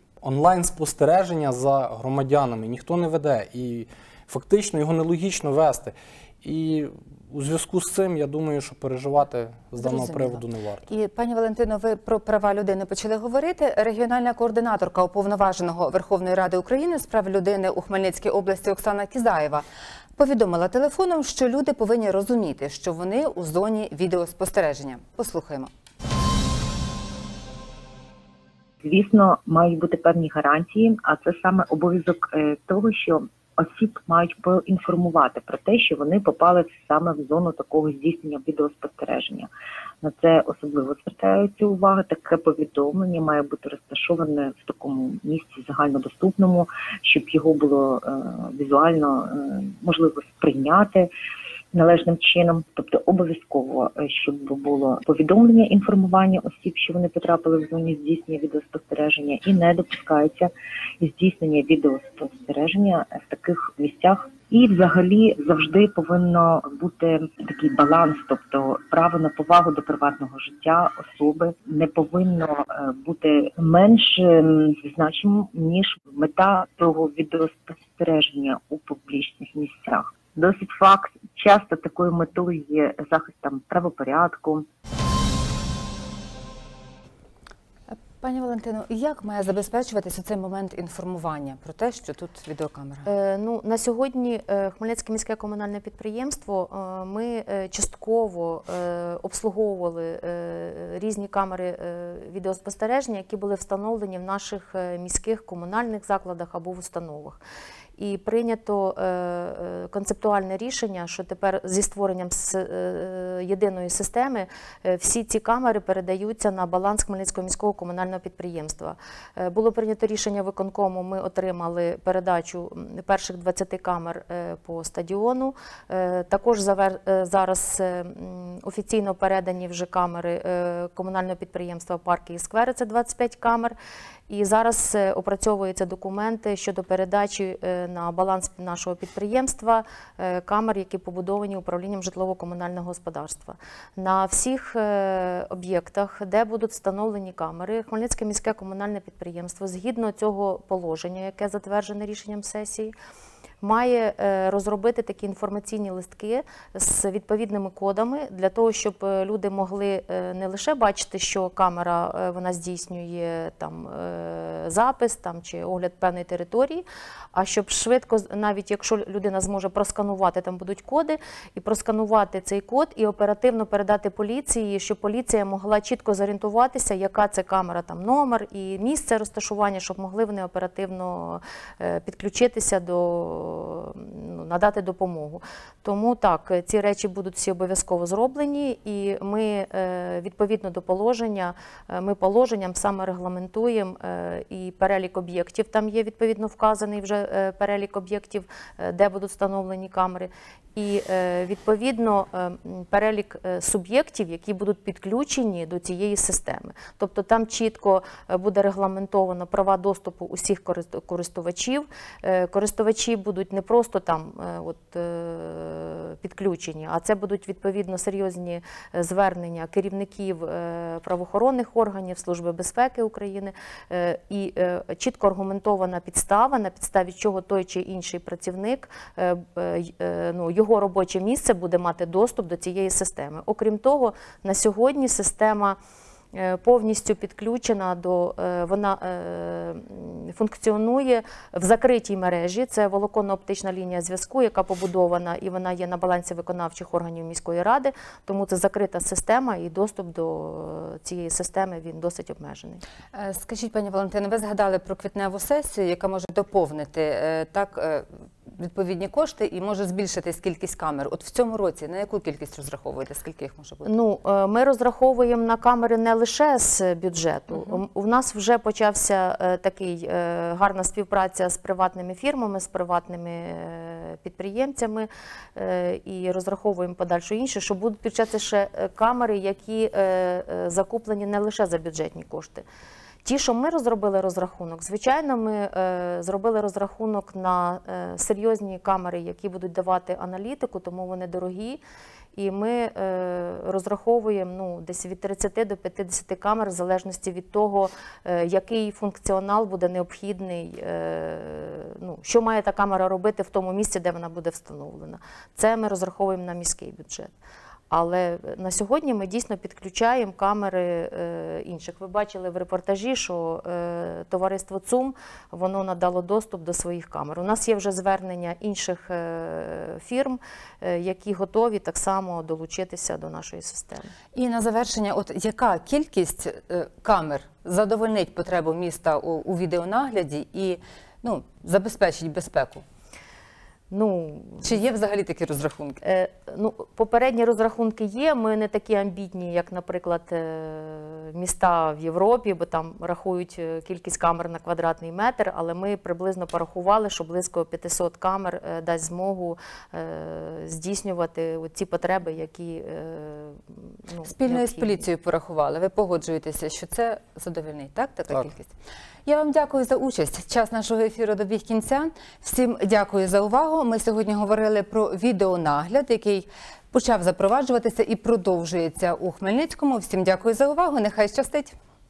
онлайн спостереження за громадянами ніхто не веде, і фактично його нелогічно вести. І у зв'язку з цим я думаю, що переживати з даного Зрозуміло. приводу не варто. І пані Валентино, ви про права людини почали говорити. Регіональна координаторка уповноваженого Верховної Ради України з прав людини у Хмельницькій області Оксана Кізаєва повідомила телефоном, що люди повинні розуміти, що вони у зоні відеоспостереження. Послухаємо. Звісно, мають бути певні гарантії, а це саме обов'язок е, того, що осіб мають поінформувати про те, що вони попали саме в зону такого здійснення відеоспостереження. На це особливо звертається увага. Таке повідомлення має бути розташоване в такому місці загальнодоступному, щоб його було е, візуально е, можливо сприйняти належним чином, тобто обов'язково, е, щоб було повідомлення, інформування осіб, що вони потрапили в зоні здійснення відеоспостереження, і не допускається здійснення відеоспостереження в таких місцях. І, взагалі, завжди повинно бути такий баланс, тобто право на повагу до приватного життя особи не повинно е, бути менш ем, значимим ніж мета того відеоспостереження у публічних місцях. Досить факт, часто такою метою є захист там правопорядку, Пані Валентино, як має забезпечуватися цей момент інформування про те, що тут відеокамера? Е, Ну, на сьогодні е, Хмельницьке міське комунальне підприємство е, ми е, частково е, обслуговували е, різні камери е, відеоспостереження, які були встановлені в наших е, міських комунальних закладах або в установах. І прийнято е, е, концептуальне рішення, що тепер зі створенням е, єдиної системи всі ці камери передаються на баланс Хмельницького міського комунального підприємства. Було прийнято рішення виконкому. Ми отримали передачу перших 20 камер по стадіону. Також зараз офіційно передані вже камери комунального підприємства Парки і сквери. Це 25 камер. І зараз е, опрацьовуються документи щодо передачі е, на баланс нашого підприємства е, камер, які побудовані управлінням житлово-комунального господарства. На всіх об'єктах, де будуть встановлені камери, Хмельницьке міське комунальне підприємство, згідно цього положення, яке затверджене рішенням сесії, має е, розробити такі інформаційні листки з відповідними кодами для того, щоб е, люди могли е, не лише бачити, що камера вона здійснює там запис там чи огляд певної території, а щоб швидко, навіть якщо людина зможе просканувати, там будуть коди, і просканувати цей код і оперативно передати поліції, щоб поліція могла чітко зорієнтуватися, яка це камера, там номер і місце розташування, щоб могли вони оперативно підключитися до ну, надати допомогу. Тому так, е, ці речі будуть всі обов'язково зроблені, і ми е, відповідно до положення, е, ми положенням саме регламентуємо і перелік об'єктів. Там є відповідно вказаний вже перелік об'єктів, де будуть встановлені камери. І е, відповідно е, перелік е, суб'єктів, які будуть підключені до цієї системи. Тобто там чітко буде регламентовано права доступу усіх корист- користувачів. Користувачі будуть не просто там от, підключені, а це будуть відповідно серйозні звернення керівників правоохоронних органів Служби безпеки України і чітко аргументована підстава, на підставі чого той чи інший працівник ну, його робоче місце буде мати доступ до цієї системи. Окрім того, на сьогодні система. е, Повністю підключена до е, вона е, функціонує в закритій мережі. Це волоконно-оптична лінія зв'язку, яка побудована і вона є на балансі виконавчих органів міської ради. Тому це закрита система, і доступ до цієї системи він досить обмежений. Скажіть, пані Валентино, ви згадали про квітневу сесію, яка може доповнити так відповідні кошти і може збільшитись кількість камер. От в цьому році на яку кількість розраховуєте? Скільки їх може бути? Ну, е, ми розраховуємо на камери не лише з бюджету. М, У нас вже почався е, такий е, гарна співпраця з приватними фірмами, з приватними підприємцями і розраховуємо подальше інше, що будуть включатися ще камери, які закуплені не лише за бюджетні кошти. Ті, що ми розробили розрахунок, звичайно, ми е, зробили розрахунок на е, серйозні камери, які будуть давати аналітику, тому вони дорогі. І ми е, розраховуємо ну, десь від 30 до 50 камер, в залежності від того, е, який функціонал буде необхідний, е, ну, що має та камера робити в тому місці, де вона буде встановлена. Це ми розраховуємо на міський бюджет. Але на сьогодні ми дійсно підключаємо камери е, інших. Ви бачили в репортажі, що е, товариство ЦУМ воно надало доступ до своїх камер. У нас є вже звернення інших е, фірм, які готові так само долучитися до нашої системи. І на завершення, от яка кількість камер задовольнить потребу міста у відеонагляді і ну, забезпечить безпеку? Ну, Чи є взагалі такі розрахунки? Е, ну, попередні розрахунки є. Ми не такі амбітні, як, наприклад, е, міста в Європі, бо там рахують е, кількість камер на квадратний метр, але ми приблизно порахували, що близько 500 камер е, дасть змогу е, здійснювати ці потреби, які е, ну, Спільно із необхідні. поліцією порахували. Ви погоджуєтеся, що це задовільнить, так? Така Так. кількість. Я вам дякую за участь. Час нашого ефіру добіг кінця. Всім дякую за увагу. Ми сьогодні говорили про відеонагляд, який почав запроваджуватися і продовжується у Хмельницькому. Всім дякую за увагу. Нехай щастить.